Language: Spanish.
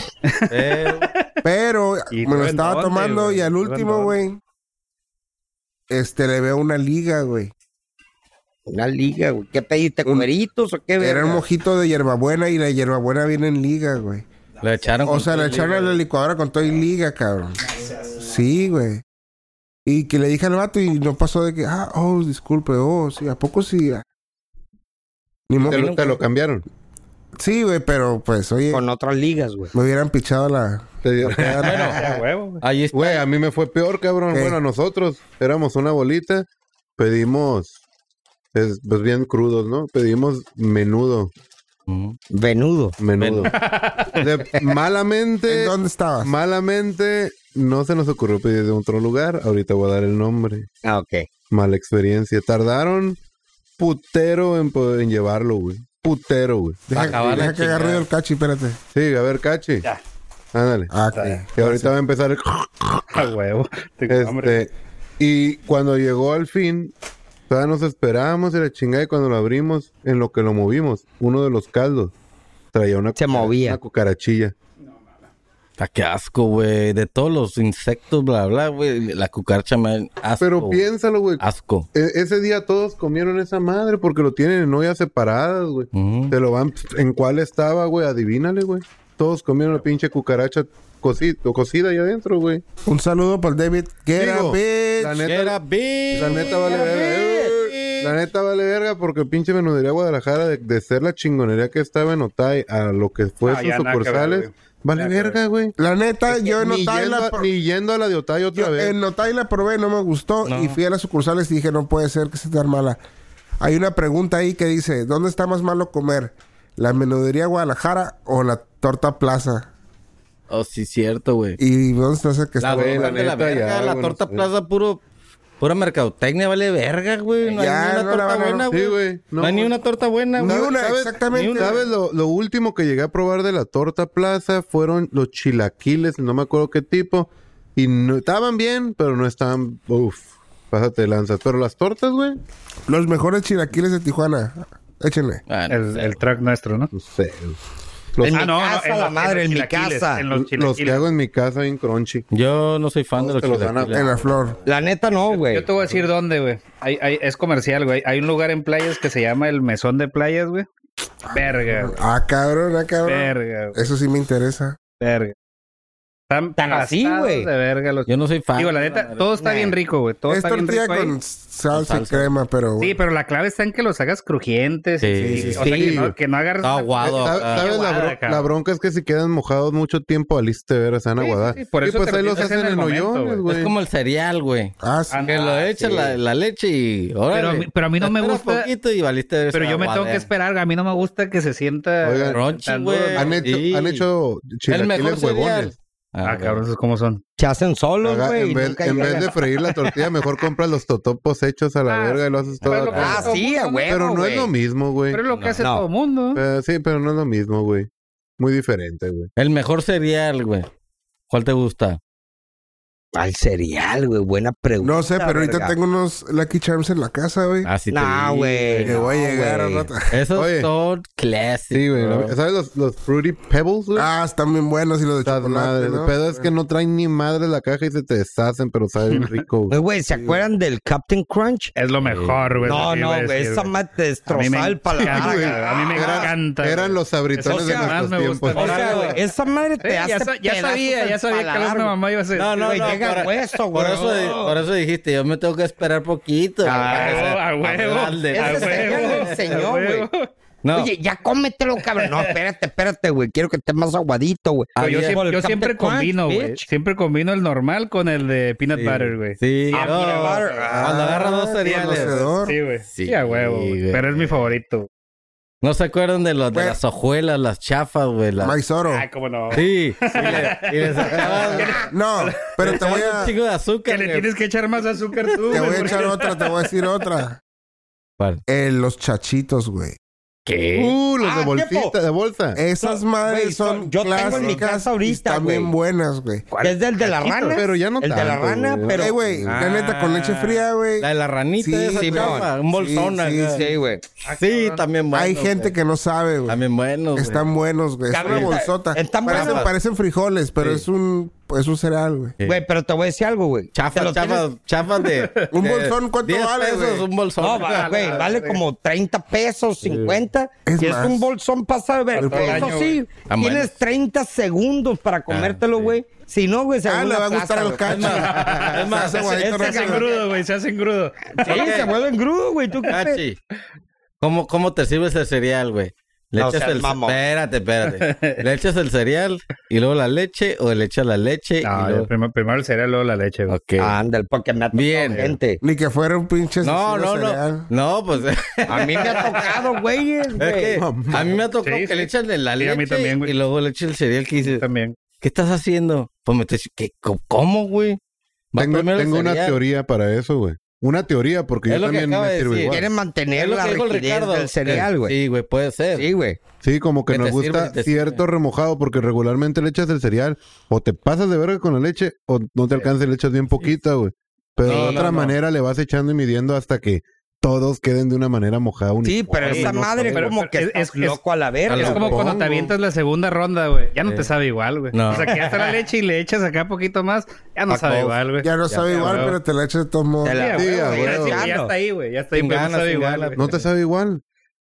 Eh, pero ¿Y me lo tú en estaba dónde, tomando güey? y al ¿Tú en último, dónde? güey, este le veo una liga, güey. Una liga, güey. ¿Qué pediste? ¿Cueritos o qué? Era verga? un mojito de hierbabuena y la hierbabuena viene en liga, güey. lo echaron. O con sea, todo le el echaron a libro. la licuadora con todo y liga, cabrón. Sí, güey. Y que le dije al vato y no pasó de que, ah, oh, disculpe, oh, sí, ¿a poco sí? Ah. Ni modo. Te lo, te lo cambiaron. Sí, güey, pero pues, oye, Con otras ligas, güey. me hubieran pichado la... Te dio- Ah, huevo, güey. Ahí está. Güey, a mí me fue peor, cabrón. ¿Qué? Bueno, a nosotros éramos una bolita, pedimos, es- pues bien crudos, ¿no? Pedimos menudo, Mm. Venudo. menudo. De- malamente, ¿En dónde estabas? malamente no se nos ocurrió pedir de otro lugar. Ahorita voy a dar el nombre. Ah, ok. Mala experiencia. Tardaron putero en, po- en llevarlo, güey. Putero, güey. Deja, acabar deja la que agarre chingada. yo el cachi, espérate. Sí, a ver, Cachi. Ándale. Ah, ok. Y ahorita va a empezar el... Ah, huevo. Tengo hambre. Este, y cuando llegó al fin, todavía nos esperábamos y la chingada y cuando lo abrimos, en lo que lo movimos, uno de los caldos traía una, Se movía. una cucarachilla. Ah, qué asco, güey. De todos los insectos, bla, bla, güey. La cucarcha me asco. Pero güey. piénsalo, güey. Asco. E- ese día todos comieron esa madre porque lo tienen en ollas separadas, güey. Mm. Te lo van... ¿En cuál estaba, güey? Adivínale, güey. Todos comieron la pinche cucaracha coci- o cocida ahí adentro, güey. Un saludo para el David Guerra, Digo, bitch. La neta, Era bitch. La neta vale Era verga. eh. bitch. La neta vale verga porque el pinche menudería Guadalajara, de, de ser la chingonería que estaba en Otay a lo que fue Ah, sus ya, nada que ver, sucursales, güey. vale Nada que verga, güey. La neta, Ah, yo en Ni, Otay yendo la, a- pro- ni yendo a la de Otay otra yo vez. en Otay la probé, no me gustó. Y fui a las sucursales y dije, no puede ser que esté tan mala. Hay una pregunta ahí que dice, ¿dónde está más malo comer? ¿La menudería Guadalajara o la torta plaza? Oh, sí, cierto, güey. ¿Y dónde está ese que La, está? güey, la, la la neta, verga, ya, la güey, torta no sé. plaza, puro, pura mercadotecnia, vale verga, güey. No Ya, hay ni una no la torta van a- buena, Sí, güey. güey. No, hay ni una torta buena, Ni güey. una, ¿sabes? exactamente. ¿Sabes lo, lo último que llegué a probar de la torta plaza? Fueron los chilaquiles, no me acuerdo qué tipo. Y no, estaban bien, pero no estaban. Uf, pásate de lanzas. Pero las tortas, güey. Los mejores chilaquiles de Tijuana. Échenle. Ah, no El, sé. el track nuestro, ¿no? No sé. Pues, Los, ah, En mi casa, la madre, en mi chilaquiles, casa. En los los que chilaquiles. hago en mi casa en Crunchy. Yo no soy fan de los Te los van a- chilaquiles. En la flor. La neta no, güey. Yo te voy a decir dónde, güey. Hay- hay- es comercial, güey. Hay un lugar en playas que se llama el Mesón de Playas, güey. Verga, güey. Ah, cabrón, ah, cabrón. Verga, güey. Eso sí me interesa. Verga. Están Tan así, pasados güey. De verga los Yo no soy fan. Digo, la de neta, madre. todo está bien rico, güey. Todo es está bien tortilla rico ahí. con salsa, y salsa. crema, pero... Sí, pero la clave está en que los hagas crujientes. Sí, y- sí, y- o sí. sea, que no, que no agarres... Está Eh, aguado. ¿sab- ah. acá. ¿Sabes la, Aguada, bro- cabrón. la bronca? Es que si quedan mojados mucho tiempo, aliste ver, se van a Sí, sí, aguadar. sí, por y eso pues te ahí lo los tienes hacen en el en momento, hoyones, güey. güey. Es como el cereal, güey. Ah, sí. Ah, Que lo Ah, echa sí. la, la leche y. órale. Pero a mí- pero a mí no me Esperas gusta- poquito y valiste de Pero esa yo me tengo que guadea. esperar. A mí no me gusta que se sienta... Oigan, Crunchy, tan güey. duro. Han hecho, Sí. han hecho El mejor chilaquiles cereal. huevones. Ah, cabrón, ¿esos cómo son? Se hacen solos, Haga- güey. en y vez, nunca en vez llegan. de freír la tortilla, mejor compras los totopos hechos a la Ah, verga y lo haces todo. Pero lo que acá. hace Ah, todo sí, mundo, a ¿no? huevo. Pero no güey. es lo mismo, güey. Pero es lo que No. hace No. todo el mundo. Eh, sí, pero no es lo mismo, güey. Muy diferente, güey. El mejor cereal, güey. ¿Cuál te gusta? Al cereal, güey. Buena pregunta. No sé, pero ahorita verga. tengo unos Lucky Charms en la casa, güey. Ah, sí te No, digo. güey. que no, voy a llegar güey. a rato. Esos Oye. son classic. Sí, güey. bro. la- ¿Sabes los, los Fruity Pebbles, güey? Ah, están bien buenos y los de Estas chocolate, madres. ¿no? El pedo es que no traen ni madre la caja y se te deshacen, pero saben rico, Oye, güey. Pues, güey, ¿se acuerdan del Captain Crunch? Es lo mejor, güey. No, sí, no, sí, güey. Esa madre te destrozaba el encanta, paladar. güey. güey. A mí me Eran- encanta. güey. Eran los O sabritones de sea, más nuestros me tiempos. gustan. O sea, güey, esa madre Sí, te hace ya, sa- ya pedazos sabía, el ya sabía que paladar, la una güey. mamá iba a ser. No, no, Güey, no. llega por- e- hueso, Por güey. eso, di- por eso dijiste, yo me tengo que esperar poquito. Ah, güey, para a hacer- huevo. hablarle. a Ese cereal huevo, del señor, a huevo. No, Oye, ya cómetelo, cabrón. No, espérate, espérate, güey. Quiero que esté más aguadito, güey. Ah, Pero Yo Había- siempre, yo siempre Captain combino, Crunch, güey. bitch. Siempre combino el normal con el de peanut sí. butter, güey. Sí, Ah, no, peanut butter. cuando agarra Ah, dos cereales. Conocedor. Sí, güey. Sí, Sí, a huevo. güey. güey. Pero es mi favorito. ¿No se acuerdan de, los, de Güey. las hojuelas, las chafas, güey? Las- Maizoro. Ah, cómo no. Sí, y le, y le sacaban No, pero te voy un a... chingo de Que azúcar. le güey. tienes que echar más azúcar tú, güey, Te voy a porque- echar otra, te voy a decir otra. ¿Cuál? Eh, los chachitos, güey. ¿Qué? Uh, los Ah, de bolsita, tiempo. de bolsa. eh, Esas No, madres güey, son- son yo tengo en clásicas mi casa ahorita, y están güey. bien buenas, güey. Es del de la rana. Pero ya no El de la tanto, rana, güey. pero. Eh, güey, Ah. la neta, con leche fría, güey. La de la ranita, Sí, esa sí, chapa, mon. un bolsón. Sí, acá. Sí, sí, Sí, güey. también bueno. Hay gente que no sabe, güey. También bueno. Están buenos, güey. Es Cabrón, una está- bolsota. están parecen, buenas. parecen frijoles, pero Sí. es un es un cereal, güey. Güey, pero te voy a decir algo, güey. Te Chafas, lo chafas, chafas de. Un de bolsón, ¿cuánto 10 vale, pesos, güey? un bolsón. No, va- güey, vale como 30 pesos, 50. Es y es más. un bolsón pasado de ver. Al Eso año, sí, Ah, bueno. tienes 30 segundos para comértelo, sí. güey. Si no, güey, se Ah, vuelve le una va a gustar plaza, a los güey. cachos. Es más, Se hace guadito, Se hacen rápido. grudo, güey. Se hacen grudo. Sí, se vuelven grudo, güey. ¿Tú qué Ah, pe- Cachi, ¿cómo, ¿cómo te sirves el cereal, güey? Le No echas seas el mamón. Espérate, espérate. ¿Le echas el cereal y luego la leche o le echas la leche No, y luego... yo primero, primero el cereal, luego la leche, güey. Ok. Ah, Ándale, porque me ha tocado Bien. gente. Ni que fuera un pinche no, asesino no, no. cereal. No, pues es A mí me ha tocado, güey. que a mí me ha tocado Sí, que sí. le echan la Sí, leche a mí también, güey. y luego le echan el cereal que dices, También. ¿qué estás haciendo? Pues me estoy... ¿Qué, co- ¿Cómo, güey? Va Tengo, primero el tengo una cereal. teoría para eso, güey. Una teoría, porque Es yo lo que también acaba me de sirvo decir. igual. Quieren mantener Es lo la que dijo el rigidez Ricardo. del cereal, güey. Sí, güey, puede ser. Sí, güey. Sí, como que Que nos te sirve, gusta te sirve. cierto remojado, porque regularmente le echas el cereal, o te pasas de verga con la leche, o no te alcanza y le echas bien poquita, güey. Pero Sí, de otra no, no. manera le vas echando y midiendo hasta que todos queden de una manera mojada. Sí, uniforme, pero esa no madre sé, pero- como que es- es, es- loco a la verga. Es como güey. cuando te avientas la segunda ronda, güey. Ya no te sabe igual, güey. No. O sea, que ya está la leche y le echas acá poquito más, ya no sabe igual, güey. Ya no sabe ya, igual, güey. pero te la echa de todos modos. Te la- Sí, Sí, güey, a güey, huevo. sí, ya está ahí, güey. Ya está ahí, Sin pero ganas, no sabe sin igual. ganas. güey. No te sabe igual.